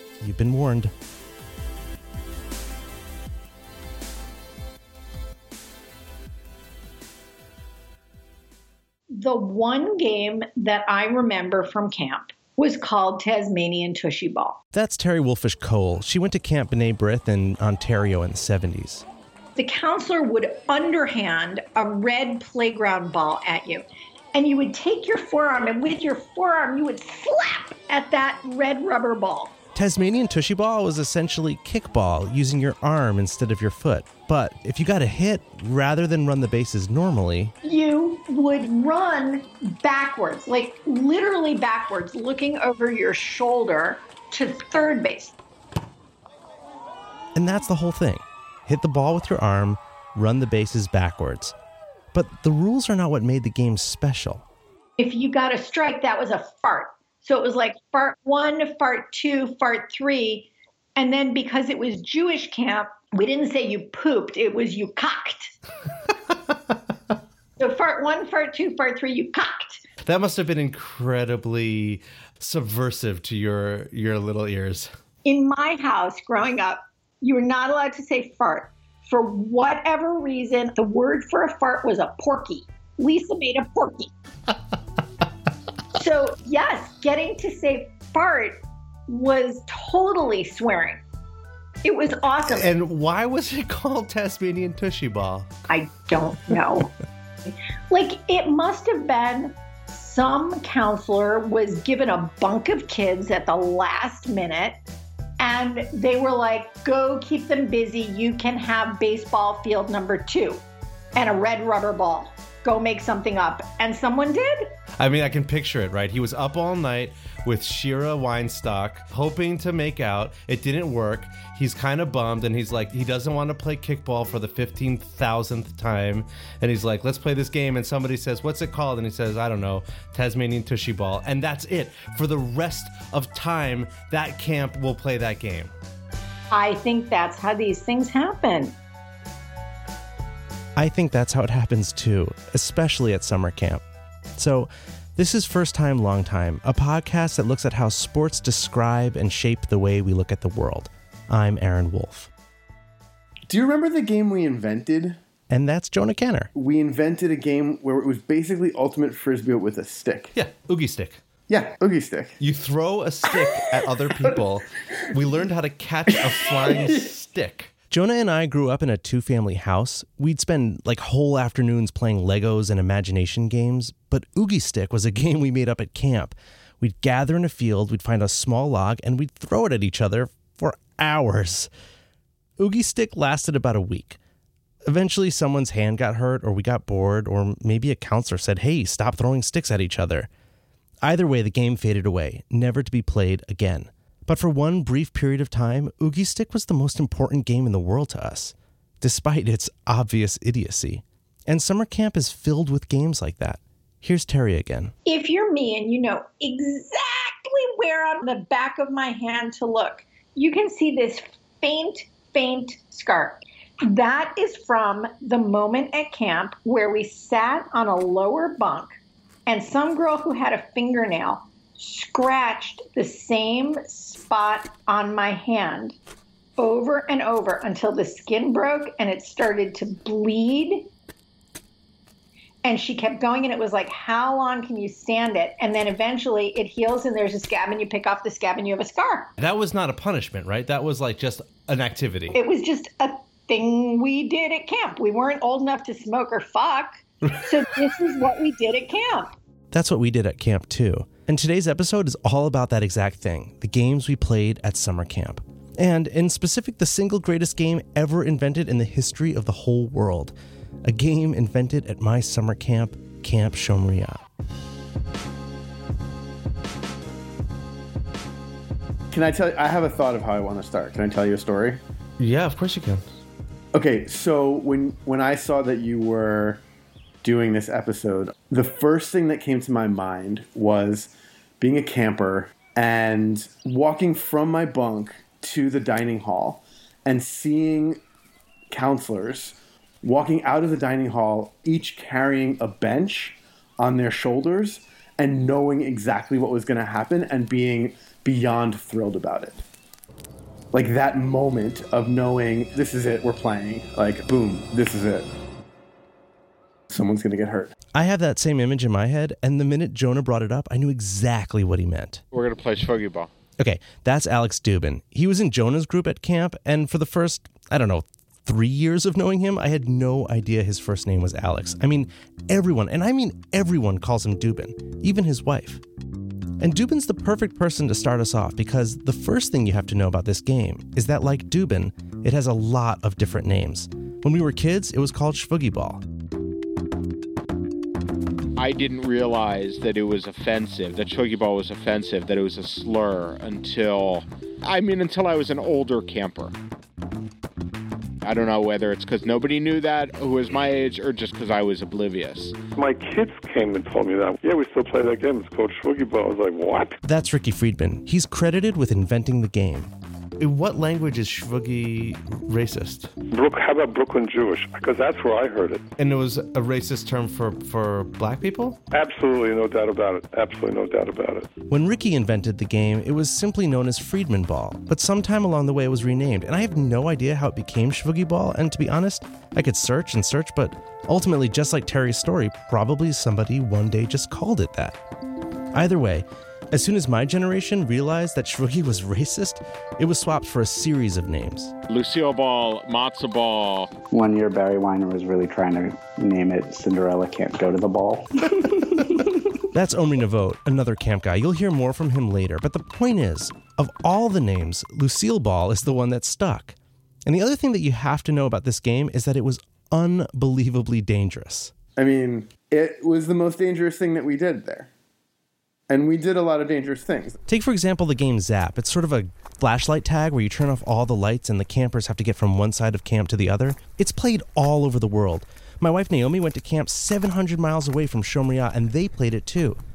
you've been warned. The one game that I remember from camp was called Tasmanian Tushy Ball. That's Terry Wolfisch Cole. She went to Camp B'nai B'rith in Ontario in the 70s. The counselor would underhand a red playground ball at you. And you would take your forearm, and with your forearm, you would slap at that red rubber ball. Tasmanian Tushy Ball was essentially kickball using your arm instead of your foot. But if you got a hit, rather than run the bases normally, You would run backwards, like literally backwards, looking over your shoulder to third base. And that's the whole thing. Hit the ball with your arm, run the bases backwards. But the rules are not what made the game special. if you got a strike, that was a fart. So it was like fart one, fart two, fart three. And then because it was Jewish camp, we didn't say you pooped, it was you cocked. so fart one, fart two, fart three, you cocked. That must have been incredibly subversive to your your little ears. In my house growing up, you were not allowed to say fart. For whatever reason, the word for a fart was a porky. Lisa made a porky. so, yes, getting to say fart was totally swearing. It was awesome. And why was it called Tasmanian Tushy Ball? I don't know. like, it must have been some counselor was given a bunk of kids at the last minute, and they were like, go keep them busy. You can have baseball field number two and a red rubber ball. Go make something up. And someone did. I mean, I can picture it, right? He was up all night with Shira Weinstock, hoping to make out. It didn't work. He's kind of bummed, and he's like, he doesn't want to play kickball for the 15,000th time. And he's like, let's play this game. And somebody says, what's it called? And he says, I don't know, Tasmanian Tushy Ball. And that's it. For the rest of time, that camp will play that game. I think that's how these things happen. I think that's how it happens too, especially at summer camp. So, this is First Time, Long Time, a podcast that looks at how sports describe and shape the way we look at the world. I'm Aaron Wolf. Do you remember the game we invented? And that's Jonah Kenner. We invented a game where it was basically ultimate frisbee with a stick. Yeah, Oogie Stick. Yeah, oogie stick. You throw a stick at other people. We learned how to catch a flying stick. Jonah and I grew up in a two family house. We'd spend like whole afternoons playing Legos and imagination games, but Oogie Stick was a game we made up at camp. We'd gather in a field, we'd find a small log, and we'd throw it at each other for hours. Oogie Stick lasted about a week. Eventually, someone's hand got hurt, or we got bored, or maybe a counselor said, Hey, stop throwing sticks at each other. Either way, the game faded away, never to be played again. But for one brief period of time, Oogie Stick was the most important game in the world to us, despite its obvious idiocy. And summer camp is filled with games like that. Here's Terry again. If you're me and you know exactly where on the back of my hand to look, you can see this faint, faint scar. That is from the moment at camp where we sat on a lower bunk and some girl who had a fingernail scratched the same spot on my hand over and over until the skin broke and it started to bleed and she kept going and it was like how long can you stand it and then eventually it heals and there's a scab and you pick off the scab and you have a scar That was not a punishment, right? That was like just an activity. it was just a thing we did at camp we weren't old enough to smoke or fuck so this is what we did at camp That's what we did at camp too. And today's episode is all about that exact thing the games we played at summer camp. And in specific, the single greatest game ever invented in the history of the whole world. A game invented at my summer camp, Camp Shomria. Can I tell you? I have a thought of how I want to start. Can I tell you a story? Yeah, of course you can. Okay, so when when I saw that you were doing this episode, the first thing that came to my mind was being a camper and walking from my bunk to the dining hall and seeing counselors walking out of the dining hall, each carrying a bench on their shoulders and knowing exactly what was going to happen and being beyond thrilled about it. Like that moment of knowing this is it, we're playing. Like, boom, this is it. Someone's going to get hurt. I have that same image in my head, and the minute Jonah brought it up, I knew exactly what he meant. We're going to play Shvuggy Ball. Okay, that's Alex Dubin. He was in Jonah's group at camp, and for the first, I don't know, three years of knowing him, I had no idea his first name was Alex. I mean, everyone, and I mean everyone, calls him Dubin, even his wife. And Dubin's the perfect person to start us off because the first thing you have to know about this game is that, like Dubin, it has a lot of different names. When we were kids, it was called Shvuggy Ball. I didn't realize that it was offensive, that Shvuggy Ball was offensive, that it was a slur until, I mean, until I was an older camper. I don't know whether it's because nobody knew that who was my age or just because I was oblivious. My kids came and told me that. Yeah, we still play that game. It's called Shvuggy Ball. I was like, what? That's Ricky Friedman. He's credited with inventing the game. In what language is Shvuggy racist? Brook, how about Brooklyn Jewish? Because that's where I heard it. And it was a racist term for, for black people? Absolutely no doubt about it. Absolutely no doubt about it. When Ricky invented the game, it was simply known as Friedman Ball, but sometime along the way it was renamed, and I have no idea how it became Shvuggy Ball, and to be honest, I could search and search, but ultimately, just like Terry's story, probably somebody one day just called it that. Either way, as soon as my generation realized that Shvuggy was racist, it was swapped for a series of names. Lucille Ball, Matzo Ball. One year, Barry Weiner was really trying to name it Cinderella Can't Go to the Ball. That's Omri Navot, another camp guy. You'll hear more from him later, but the point is, of all the names, Lucille Ball is the one that stuck. And the other thing that you have to know about this game is that it was unbelievably dangerous. I mean, it was the most dangerous thing that we did there. And we did a lot of dangerous things. Take, for example, the game Zap. It's sort of a flashlight tag where you turn off all the lights and the campers have to get from one side of camp to the other. It's played all over the world. My wife Naomi went to camp 700 miles away from Shomria and they played it too.